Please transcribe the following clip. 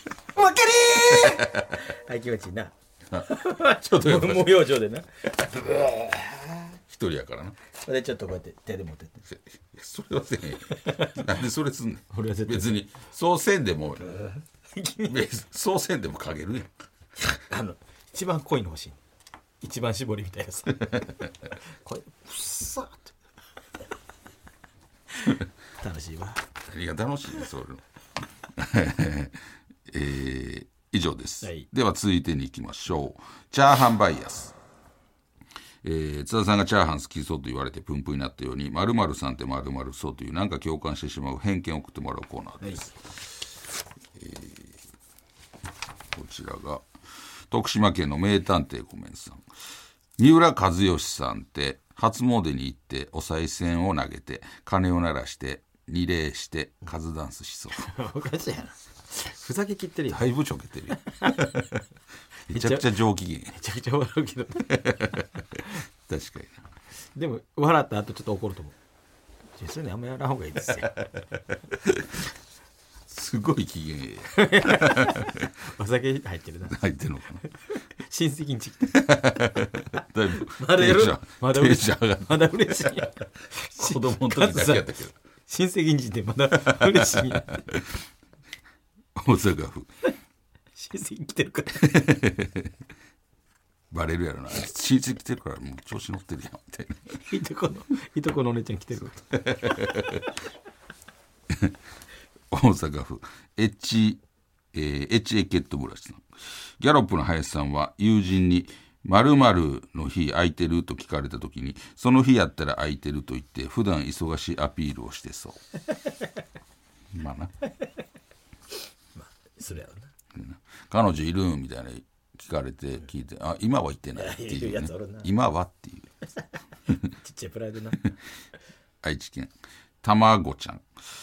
負けり はい、気持ちいいな。 ちょっと無表情でな。一人やからなそれでちょっとこうやって手で持ってって。いやそれはせえへんなんでそれすんねん 俺は絶対別にそうせんで も別にそうせんでもかげるやんあの、一番濃いの欲しい。一番絞りみたい なさ。これ、ふっさーって。楽しいわ。何が楽しいねそういうの えー以上です、はいでは続いてに行きましょうチャーハンバイアス、えー津田さんがチャーハン好きそうと言われてプンプンになったように〇〇さんって〇〇そうというなんか共感してしまう偏見を送ってもらうコーナーです、こちらが徳島県の名探偵コメンさん三浦知良さんって初詣に行ってお賽銭を投げて鐘を鳴らして二礼してカズダンスしそうおかしいやろふざけきってるよだいぶちょけ てるやんめちゃくちゃ上機嫌やめちゃくちゃ笑うけど確かになでも笑った後ちょっと怒ると思ういやそういうのあんまやらんほうがいいですよすごい機嫌ええやお酒入ってるなん入ってんのかな親戚にちきだいぶテンシまだやるョンまテンだ嬉しシいョン上がってまだ嬉しい 子供の時だけやったけど 親戚にちってまだ嬉しい親大阪府戚来てるからバレるやろな親戚来てるからもう調子乗ってるやんみたいないとこ のいとこのお姉ちゃん来てるから大阪府エッチ、えー、エッチエケットブラシさんギャロップの林さんは友人に「〇〇の日空いてる?」と聞かれた時に「その日やったら空いてる」と言って普段忙しいアピールをしてそう まあなそれやろな彼女いるみたいな聞かれて聞いて「あ今は行ってない」っていう、いやいるやつおるねな、今はっていうちっちゃいプライ ドな愛知県たまごちゃん